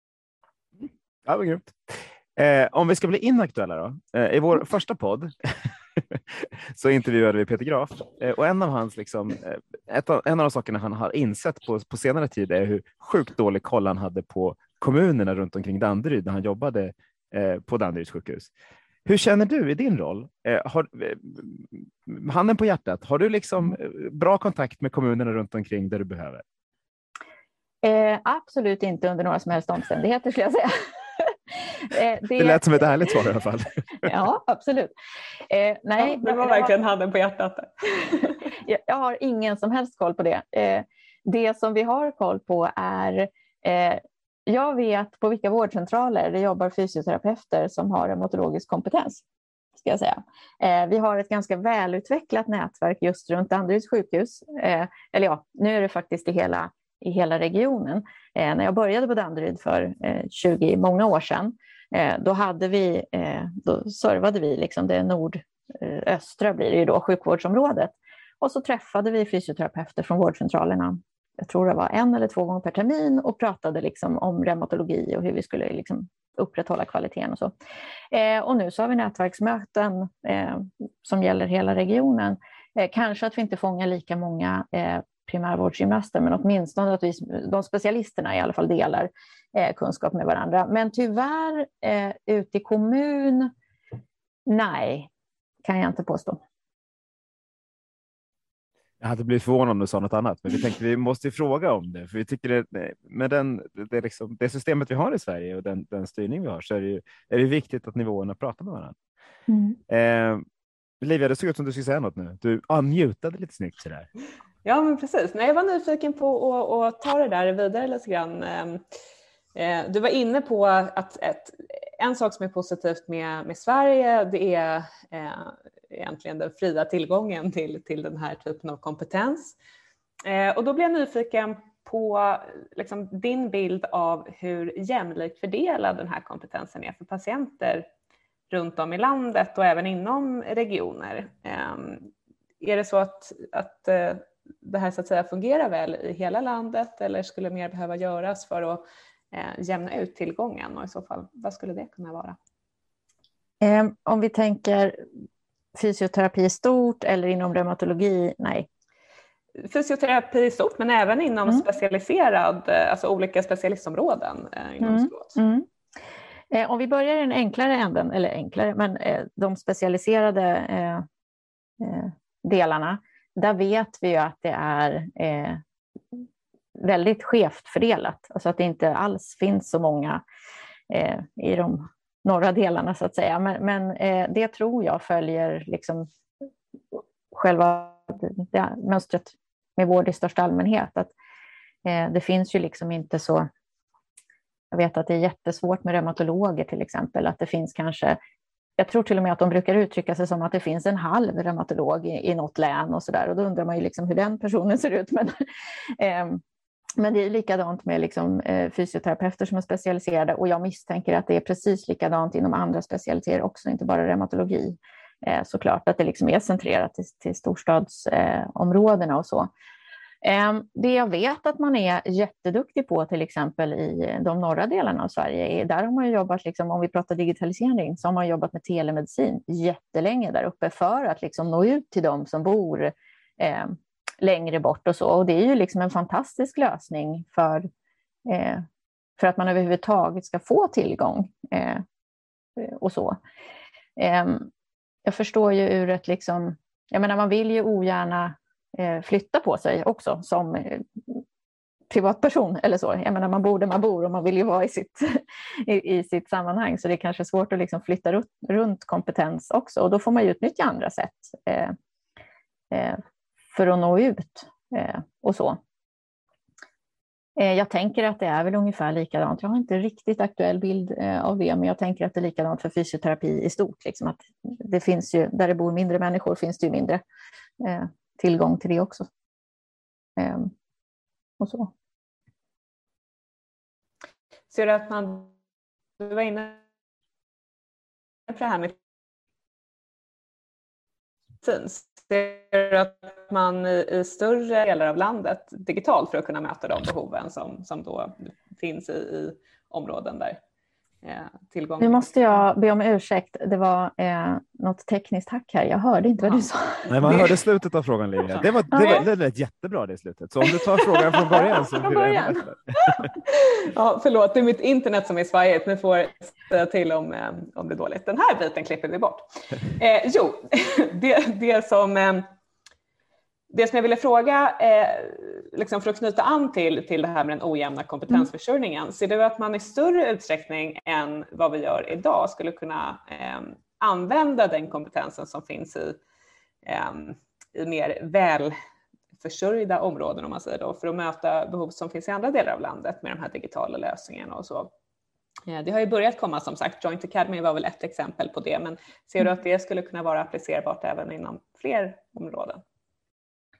Ja, vad grymt. Eh, om vi ska bli inaktuella då. Eh, I vår mm. första podd så intervjuade vi Peter Graf eh, och en av hans liksom, eh, ett av, en av de sakerna han har insett på, på senare tid är hur sjukt dålig koll han hade på kommunerna runt omkring Danderyd när han jobbade eh, på Danderyds sjukhus. Hur känner du i din roll? Har, handen på hjärtat, har du liksom bra kontakt med kommunerna runt omkring där du behöver? Eh, absolut inte under några som helst omständigheter skulle jag säga. Eh, det... det lät som ett ärligt svar i alla fall. ja, absolut. Eh, nej, ja, det var verkligen handen på hjärtat. jag har ingen som helst koll på det. Eh, det som vi har koll på är eh, jag vet på vilka vårdcentraler det jobbar fysioterapeuter som har reumatologisk kompetens. Ska jag säga. Eh, vi har ett ganska välutvecklat nätverk just runt Danderyds sjukhus. Eh, eller ja, nu är det faktiskt i hela i hela regionen. Eh, när jag började på Danderyd för eh, 20 många år sedan, eh, då, hade vi, eh, då servade vi liksom det nordöstra eh, blir det ju då, sjukvårdsområdet. Och så träffade vi fysioterapeuter från vårdcentralerna, jag tror det var en eller två gånger per termin och pratade liksom om reumatologi och hur vi skulle liksom upprätthålla kvaliteten och så. Eh, och nu så har vi nätverksmöten eh, som gäller hela regionen. Eh, kanske att vi inte fångar lika många eh, primärvårdsgymnaster, men åtminstone att vi, de specialisterna i alla fall delar eh, kunskap med varandra. Men tyvärr eh, ute i kommun, nej, kan jag inte påstå. Jag hade blivit förvånad om du sa något annat, men vi tänkte vi måste fråga om det, för vi tycker det, med den, det, liksom, det systemet vi har i Sverige och den, den styrning vi har så är det, ju, är det viktigt att nivåerna pratar med varandra. Mm. Eh, Livia, det såg ut som du skulle säga något nu. Du unmutade lite snyggt sådär. Ja, men precis. Nej, jag var nyfiken på att, att ta det där vidare lite grann. Ehm, eh, du var inne på att ett, en sak som är positivt med, med Sverige det är eh, egentligen den fria tillgången till, till den här typen av kompetens. Eh, och då blir jag nyfiken på liksom, din bild av hur jämlikt fördelad den här kompetensen är för patienter runt om i landet och även inom regioner. Eh, är det så att, att eh, det här så att säga fungerar väl i hela landet eller skulle mer behöva göras för att eh, jämna ut tillgången och i så fall vad skulle det kunna vara? Ehm, om vi tänker fysioterapi i stort eller inom reumatologi, nej. Fysioterapi i stort men även inom mm. specialiserad, eh, alltså olika specialistområden eh, inom mm. Mm. Om vi börjar i den enklare änden, eller enklare, men de specialiserade delarna där vet vi ju att det är eh, väldigt skevt fördelat, alltså att det inte alls finns så många eh, i de norra delarna så att säga. Men, men eh, det tror jag följer liksom själva det, mönstret med vård i största allmänhet. Att, eh, det finns ju liksom inte så jag vet att det är jättesvårt med reumatologer till exempel, att det finns kanske jag tror till och med att de brukar uttrycka sig som att det finns en halv reumatolog i, i något län och så där. Och då undrar man ju liksom hur den personen ser ut. Men, eh, men det är likadant med liksom, eh, fysioterapeuter som är specialiserade och jag misstänker att det är precis likadant inom andra specialiteter också, inte bara reumatologi. Eh, såklart att det liksom är centrerat till, till storstadsområdena och så. Ehm, det jag vet att man är jätteduktig på, till exempel i de norra delarna av Sverige, där har man jobbat, liksom, om vi pratar digitalisering, så har man jobbat med telemedicin jättelänge där uppe för att liksom nå ut till de som bor eh, längre bort och så. Och det är ju liksom en fantastisk lösning för, eh, för att man överhuvudtaget ska få tillgång eh, och så. Ehm, jag förstår ju ur ett liksom, jag menar man vill ju ogärna Eh, flytta på sig också som eh, privatperson eller så. Jag menar, man bor där man bor och man vill ju vara i sitt, i, i sitt sammanhang så det är kanske svårt att liksom flytta runt, runt kompetens också och då får man ju utnyttja andra sätt eh, eh, för att nå ut eh, och så. Eh, jag tänker att det är väl ungefär likadant. Jag har inte riktigt aktuell bild eh, av det, men jag tänker att det är likadant för fysioterapi i stort. Liksom att det finns ju, där det bor mindre människor finns det ju mindre tillgång till det också. Ehm, och så. Ser du att man, du var inne på det här med Ser du att man i, i, större delar av landet digitalt för att kunna möta de behoven som, som då finns i, i områden där tillgång. Nu måste jag be om ursäkt. Det var eh, något tekniskt hack här. Jag hörde inte vad du sa. Nej, man hörde slutet av frågan, Livia. Det, var, det, var, det lät jättebra det slutet. Så om du tar frågan från början så det ännu ja, Förlåt, det är mitt internet som är svajigt. Ni får säga till om, eh, om det är dåligt. Den här biten klipper vi bort. Eh, jo, det, det som eh, det som jag ville fråga, eh, liksom för att knyta an till, till det här med den ojämna kompetensförsörjningen, mm. ser du att man i större utsträckning än vad vi gör idag skulle kunna eh, använda den kompetensen som finns i, eh, i mer välförsörjda områden om man säger då, för att möta behov som finns i andra delar av landet med de här digitala lösningarna och så? Eh, det har ju börjat komma som sagt, Joint Academy var väl ett exempel på det, men ser du mm. att det skulle kunna vara applicerbart även inom fler områden?